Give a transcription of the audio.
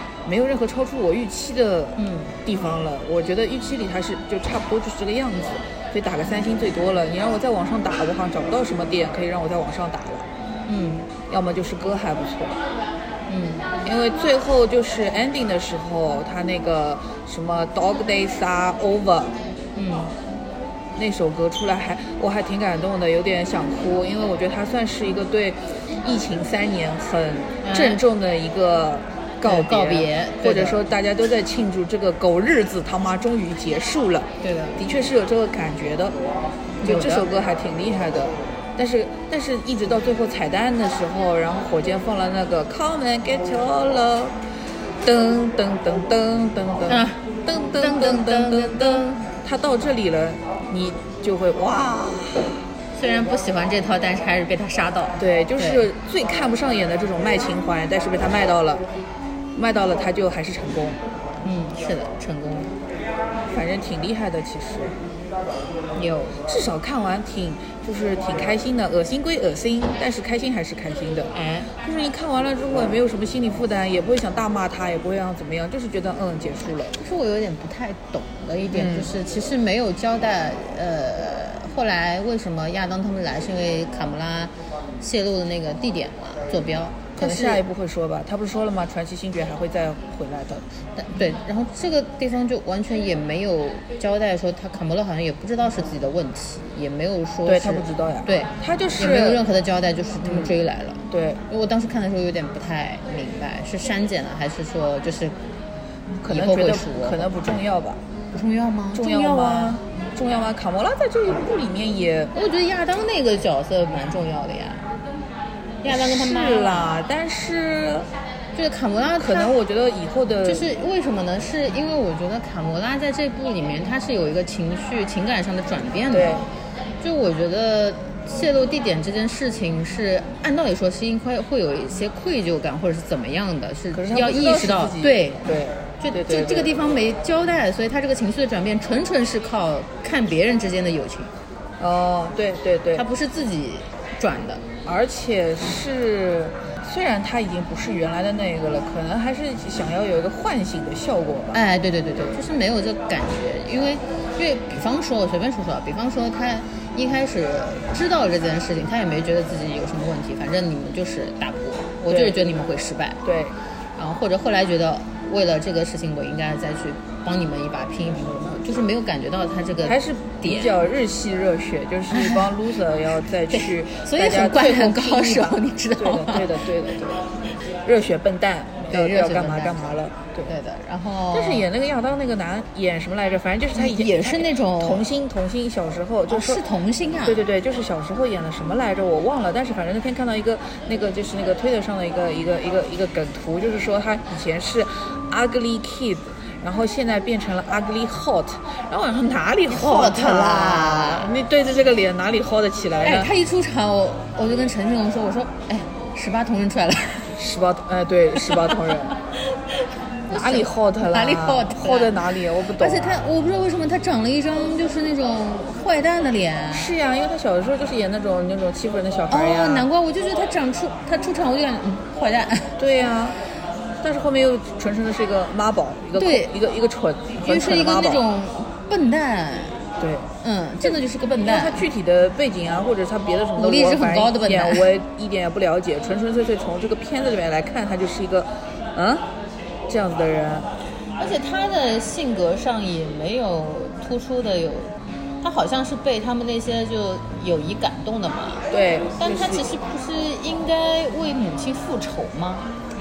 没有任何超出我预期的嗯地方了。我觉得预期里它是就差不多就是这个样子，所以打个三星最多了。你让我再往上打，我好像找不到什么点可以让我再往上打了。嗯要么就是歌还不错，嗯，因为最后就是 ending 的时候，他那个什么 Dog Days Are Over，嗯，那首歌出来还我还挺感动的，有点想哭，因为我觉得它算是一个对疫情三年很郑重的一个告别，对告别或对的者说大家都在庆祝这个狗日子他妈终于结束了，对的。的确是有这个感觉的，就有的这首歌还挺厉害的。但是，但是一直到最后彩蛋的时候，然后火箭放了那个 Come and get your love，噔噔噔噔噔噔啊噔噔噔噔噔噔，它到这里了，你就会哇，虽然不喜欢这套，但是还是被他杀到。对，就对是最看不上眼的这种卖情怀，但是被他卖到了，卖到了他就还是成功，嗯，是的，成功了反正挺厉害的，其实。有。至少看完挺就是挺开心的，恶心归恶心，但是开心还是开心的。哎，就是你看完了之后也没有什么心理负担，也不会想大骂他，也不会想怎么样，就是觉得嗯结束了。其实我有点不太懂的一点、嗯就是，其实没有交代，呃，后来为什么亚当他们来，是因为卡姆拉泄露的那个地点嘛，坐标。可但能是下一步会说吧，他不是说了吗？传奇星爵还会再回来的。但对，然后这个地方就完全也没有交代说他卡莫勒好像也不知道是自己的问题，也没有说对是他不知道呀对他就是嗯也没有任何的交代，就是他们追来了。对，因为我当时看的时候有点不太明白，是删减了还是说就是可以能后觉会得说，可能不重要吧，不重要啊吗？重要吗？？重要吗？卡魔拉在这一部里面也我觉得亚当那个角色蛮重要的呀，亚当跟他妈是，啦，但是就是卡魔拉他，可能我觉得以后的就是为什么呢？是因为我觉得卡魔拉在这部里面她是有一个情绪情感上的转变的对，就我觉得。泄露地点这件事情是按道理说是应该会有一些愧疚感或者是怎么样的，是可是他要不知意道识是到自己对对，就对这对这个对地方没交代，所以他这个情绪的转变纯纯是靠看别人之间的友情，哦，对对对他，不是自己转的。而且是，虽然它已经不是原来的那个了，可能还是想要有一个唤醒的效果吧。哎，对对对对，就是没有这个感觉，因为因为比方说，我随便说说啊，比方说他一开始知道这件事情，他也没觉得自己有什么问题，反正你们就是打不过，我就是觉得你们会失败，对，然后或者后来觉得为了这个事情，我应该再去帮你们一把，拼一拼，或者什么就是没有感觉到他这个还是比点，较日系热血，就是一帮 loser 要再去，所以大家很灌篮最后拼一把高手你知道吗对的，对的，对的，对的，热血笨蛋对要热要血干笨嘛蛋干嘛了，对。对的。然后，但是演那个亚当那个男演什么来着？反正就是他以前也是那种童星，童星小时候就哦说是童星啊，对对对，就是小时候演的什么来着，我忘了。但是反正那天看到一个那个就是那个推特上的一个一个一个一个梗图，就是说他以前是 ugly kid，然后现在变成了 ugly hot，然后我想哪里 hot hot 啦啦？你对着这个脸哪里 hot 得起来哎，呢？他一出场，我我就跟陈静我们说，我说，哎，十八铜人出来了，十八呃对十八 铜人，哪里 hot 啦？哪里 hot 啦 hot 在哪里？我不懂。啊而且他我不知道为什么他长了一张就是那种坏蛋的脸。是呀，因为他小的时候就是演那种那种欺负人的小孩哎呀。哦，难怪我就觉得他长出他出场我就感觉嗯坏蛋，对呀、啊但是后面又纯纯的是一个妈宝，一个对一个一个蠢，又很是蠢一的个妈那宝。种笨蛋，对，嗯，真的就是个笨因为他蛋。具体的背景啊，或者他别的什么的，武力我值很反高正的一笨蛋点我也一点也不了解，纯纯粹粹从这个片子里面来看，他就是一个，嗯，这样子的人。而且他的性格上也没有突出的有，他好像是被他们那些就友谊感动的嘛。对，但就他是其实不是应该为母亲复仇吗？